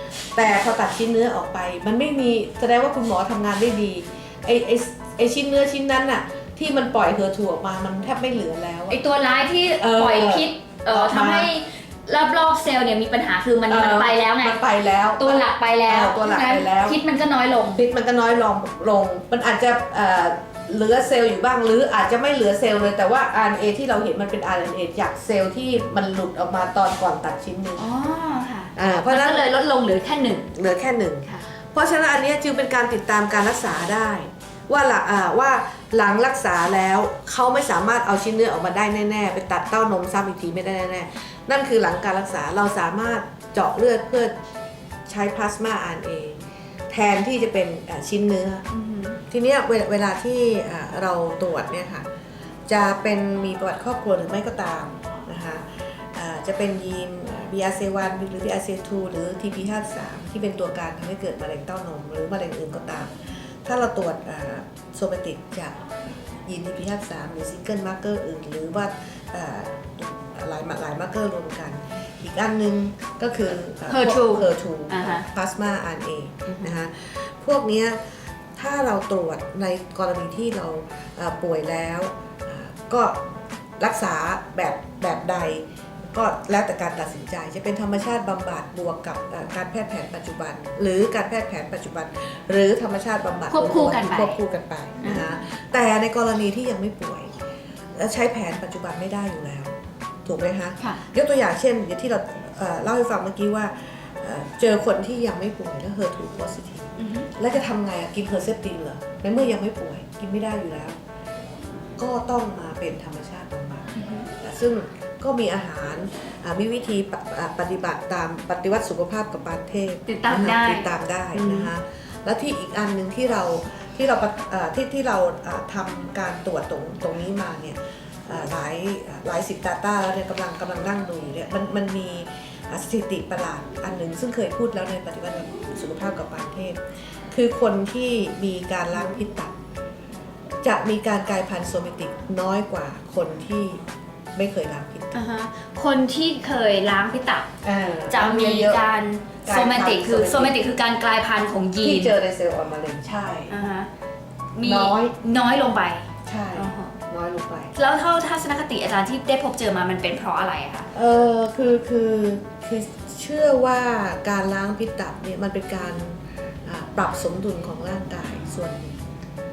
แต่พอตัดชิ้นเนื้อออกไป มันไม่มีแสดงว่าคุณหมอทำงานได้ดีไอไอไอชิ้นเนื้อชิ้นนั้นน่ะที่มันปล่อยเฮอร์ทูออกมามันแทบไม่เหลือแล้วไอตัวร้ายที่เออปล่อยพิษเอ่อออกมาทำให้รอบๆเซลล์เนี่ยมีปัญหาคือมันเออมันไปแล้วไงมันไปแล้ว ตัวหลักไปแล้วเออตัวหลักไปแล้วพิษมันก็น้อยลงพิษมันก็น้อยลงลง มันอาจจะเอ่อเหลือเซลล์อยู่บ้างหรืออาจจะไม่เหลือเซลล์เลยแต่ว่า RNA ที่เราเห็นมันเป็น RNA จากเซลล์ที่มันหลุดออกมาตอนก่อนตัดชิ้นเนื้อ อ๋อค่ะอ่าเพเพราะราะฉะนั้นั้นนเลยลดลงเหลือแค่หนึ่งเหลือแค่หนึ่ง ค่ะ เพราะฉะนั้นอันเนี้ยจึงเป็นการติดตามการรักษาได้ ว่าหลังอ่าว่าหลังรักษาแล้วเขาไม่สามารถเอาชิ้นเนื้อออกมาได้แน่ๆ ไปตัดเต้านมซ้ำอีกทีไม่ได้แน่ๆ นั่นคือหลังการรักษาเราสามารถเจาะเลือดเพื่อใช้พลาสมา RNA แทนที่จะเป็นอ่าชิ้นเนื้อ ทีเนี้ยเวเวลาที่อ่าเราตรวจเนี่ยค่ะจะเป็นมีประวัติครอบครัวหรือไม่ก็ตามนะคะอ่าจะเป็นยีน BRCA1 หรือ BRCA2 หรือ TP53 ที่เป็นตัวการทำให้เกิดมะเร็งเต้านม หรือมะเร็งอื่นก็ตาม ถ้าเราตรวจโซเมติกจากยีน TP53 หรือซิงเกิลมาร์เกอร์อื่น หรือว่าอ่าหลายหลายมาร์เกอร์รวมกัน อีกอันหนึงก็คือ HER2 HER2 อ่าฮะพลาสมา RNA นะคะพวกเนี้ยถ้าเราตรวจในกรณีที่เราเอ่อป่วยแล้วอ่าก็รักษาแบบแบบใด ก็แล้วแต่การตัดสินใจจะเป็นธรรมชาติบำบัดบวกกับเอ่อการแพทย์แผนปัจจุบัน หรือการแพทย์แผนปัจจุบัน หรือธรรมชาติบำบัดควบคู่กันไปควบคู่กันไปนะคะแต่ในกรณีที่ยังไม่ป่วยแล้วใช้แผนปัจจุบันไม่ได้อยู่แล้วถูกไหมคะค่ะยกตัวอย่างเช่นอย่างที่เราเอ่อเล่าให้ฟังเมื่อกี้ว่าเอ่อเจอคนที่ยังไม่ป่วยแล้วเฮอร์ทูโพสิทีฟอือฮึแล้วจะทำไงอะกินเฮอร์เซปตินเหรอในเมื่อยังไม่ป่วยกินไม่ได้อยู่แล้ว ก็ต้องมาเป็นธรรม ซึ่งก็มีอาหารอ่ามีวิธีปะอ่าปฏิบัติตามปฏิวัติสุขภาพกับปานเทพติดตามนะคะได้ติดตามได้อืมนะคะแล้วที่อีกอันหนึ่งที่เราที่เราปะอ่าที่ที่เราอ่าทำการตรวจตรงตรงนี้มาเนี่ยอ่าหลายอ่าหลายสิบดาต้าแล้วเนี่ยกำลังกำลังนั่งดูอยู่เนี่ยมันมันมีอ่าสถิติประหลาดอันหนึ่งซึ่งเคยพูดแล้วในปฏิวัติสุขภาพกับปานเทพคือคนที่มีการล้างพิษตับ จะมีการกลายพันธุ์โซมิติกน้อยกว่าคนที่ไม่เคยล้างพิษตับอ่าฮะคนที่เคยล้างพิษตับจะมีเยอะการกลายโซพันธุ์เมติกคือ somatic โซเมติกคือการกลายพันธุ์ของยีที่นเจอในเซลล์อ่อนมะเร็งใช่ อ่าฮะมีน้อย น้อยลงไปใช่ อ่าฮะน้อยลงไป แล้วเท่าทัศนคติอาจารย์ที่ได้พบเจอมามันเป็นเพราะอะไรอะคะเออคือคือคือเชื่อว่าการล้างพิษตับเนี่ยมันเป็นการอ่าปรับสมดุลของร่างกายส่วนหนึ่ง